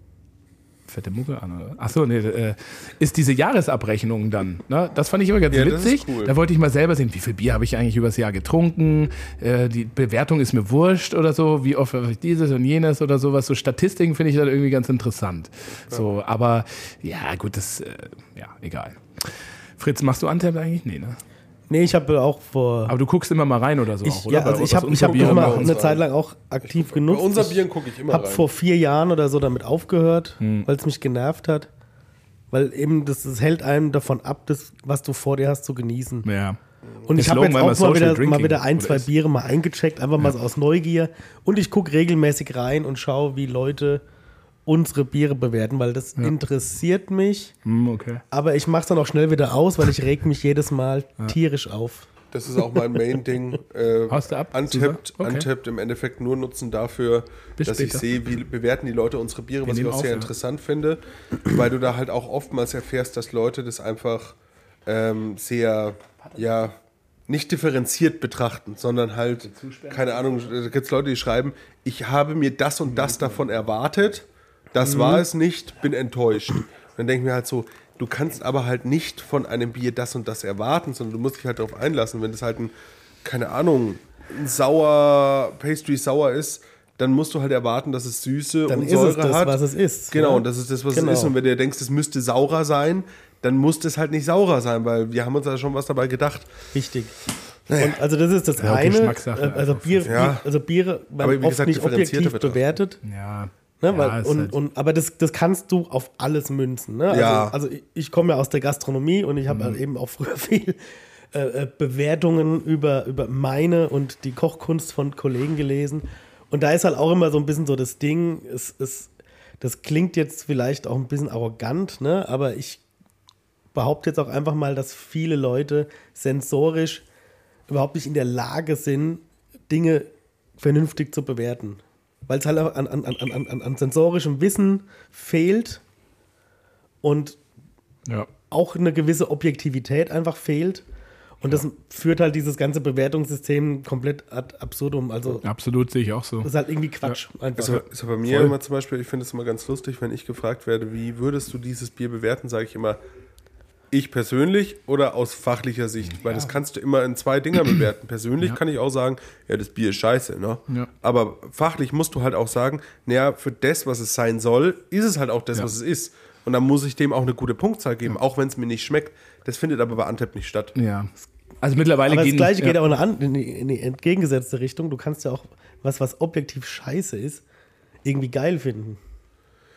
fette Mucke an. oder? Ach so, nee, äh, ist diese Jahresabrechnung dann. Ne? Das fand ich immer ganz Ja, das ist witzig. cool. Da wollte ich mal selber sehen, wie viel Bier habe ich eigentlich übers Jahr getrunken, äh, die Bewertung ist mir wurscht oder so, wie oft habe ich dieses und jenes oder sowas. So Statistiken finde ich dann irgendwie ganz interessant. So, aber ja, gut, das, äh, ja, egal. Fritz, machst du Anteil eigentlich? Nee, ne? Nee, ich habe auch vor. Aber du guckst immer mal rein oder so auch, Ich, oder? ja, also Bei- ich was habe ich unsere hab Biere das mal machen. eine Zeit lang auch aktiv genutzt. Bei unser Bieren gucke ich immer habe rein. Hm. vor vier Jahren oder so damit aufgehört, weil es mich genervt hat. Weil eben das, das hält einem davon ab, das, was du vor dir hast, zu genießen. Ja. Und Ist ich habe low, weil jetzt man auch mal Social wieder, mal Drinking wieder ein, oder zwei ist. Biere mal eingecheckt, einfach mal so aus Neugier. Und ich gucke regelmäßig rein und schaue, wie Leute unsere Biere bewerten, weil das interessiert mich. Hm, okay. Aber ich mache es dann auch schnell wieder aus, weil ich reg mich jedes Mal tierisch auf. Das ist auch mein Main-Ding. Äh, Haust du ab, Untapped, Susa? Okay. Untapped im Endeffekt nur nutzen dafür, Bis dass später. ich sehe, wie bewerten die Leute unsere Biere, was ich nehmen auch auf, sehr ja. interessant finde, weil du da halt auch oftmals erfährst, dass Leute das einfach ähm, sehr, ja, nicht differenziert betrachten, sondern halt, keine Ahnung, da gibt es Leute, die schreiben, ich habe mir das und das davon erwartet, das Mhm. war es nicht, bin enttäuscht. Und dann denke ich mir halt so, du kannst aber halt nicht von einem Bier das und das erwarten, sondern du musst dich halt darauf einlassen. Wenn das halt ein, keine Ahnung, ein sauer, Pastry sauer ist, dann musst du halt erwarten, dass es Süße Dann und ist es Säure das, hat. was es ist, Genau, ne? und das ist das, was Genau. es ist. Und wenn du denkst, es müsste saurer sein, dann muss das halt nicht saurer sein, weil wir haben uns da schon was dabei gedacht. Richtig. Und also das ist das Ja, eine. Geschmackssache äh, Also, Bier, Ja. also Biere Aber werden wie oft gesagt, nicht differenzierter objektiv betrachtet. bewertet. Ja. Ne, ja, weil, ist und, halt- und, aber das, das kannst du auf alles münzen. Ne? Ja. Also, also ich, ich komme ja aus der Gastronomie und Mhm. ich habe halt eben auch früher viel äh, äh, Bewertungen über, über meine und die Kochkunst von Kollegen gelesen. Und da ist halt auch immer so ein bisschen so das Ding, es, es, das klingt jetzt vielleicht auch ein bisschen arrogant, ne? aber ich behaupte jetzt auch einfach mal, dass viele Leute sensorisch überhaupt nicht in der Lage sind, Dinge vernünftig zu bewerten. Weil es halt auch an, an, an, an, an- an sensorischem Wissen fehlt und ja. auch eine gewisse Objektivität einfach fehlt. Und das führt halt dieses ganze Bewertungssystem komplett ad absurdum. Also Absolut sehe ich auch so. das ist halt irgendwie Quatsch. Einfach. Ist aber, ist aber Also, bei mir Voll. immer zum Beispiel, ich finde es immer ganz lustig, wenn ich gefragt werde, wie würdest du dieses Bier bewerten, sage ich immer, ich persönlich oder aus fachlicher Sicht, weil das kannst du immer in zwei Dinger bewerten. Persönlich kann ich auch sagen, ja, das Bier ist scheiße, ne? Ja. Aber fachlich musst du halt auch sagen, naja, für das, was es sein soll, ist es halt auch das, Ja. was es ist. Und dann muss ich dem auch eine gute Punktzahl geben, auch wenn es mir nicht schmeckt. Das findet aber bei Antep nicht statt. Ja. Also mittlerweile aber das gehen Gleiche ja. geht auch in eine, an- in, die, in die entgegengesetzte Richtung. Du kannst ja auch was, was objektiv scheiße ist, irgendwie geil finden.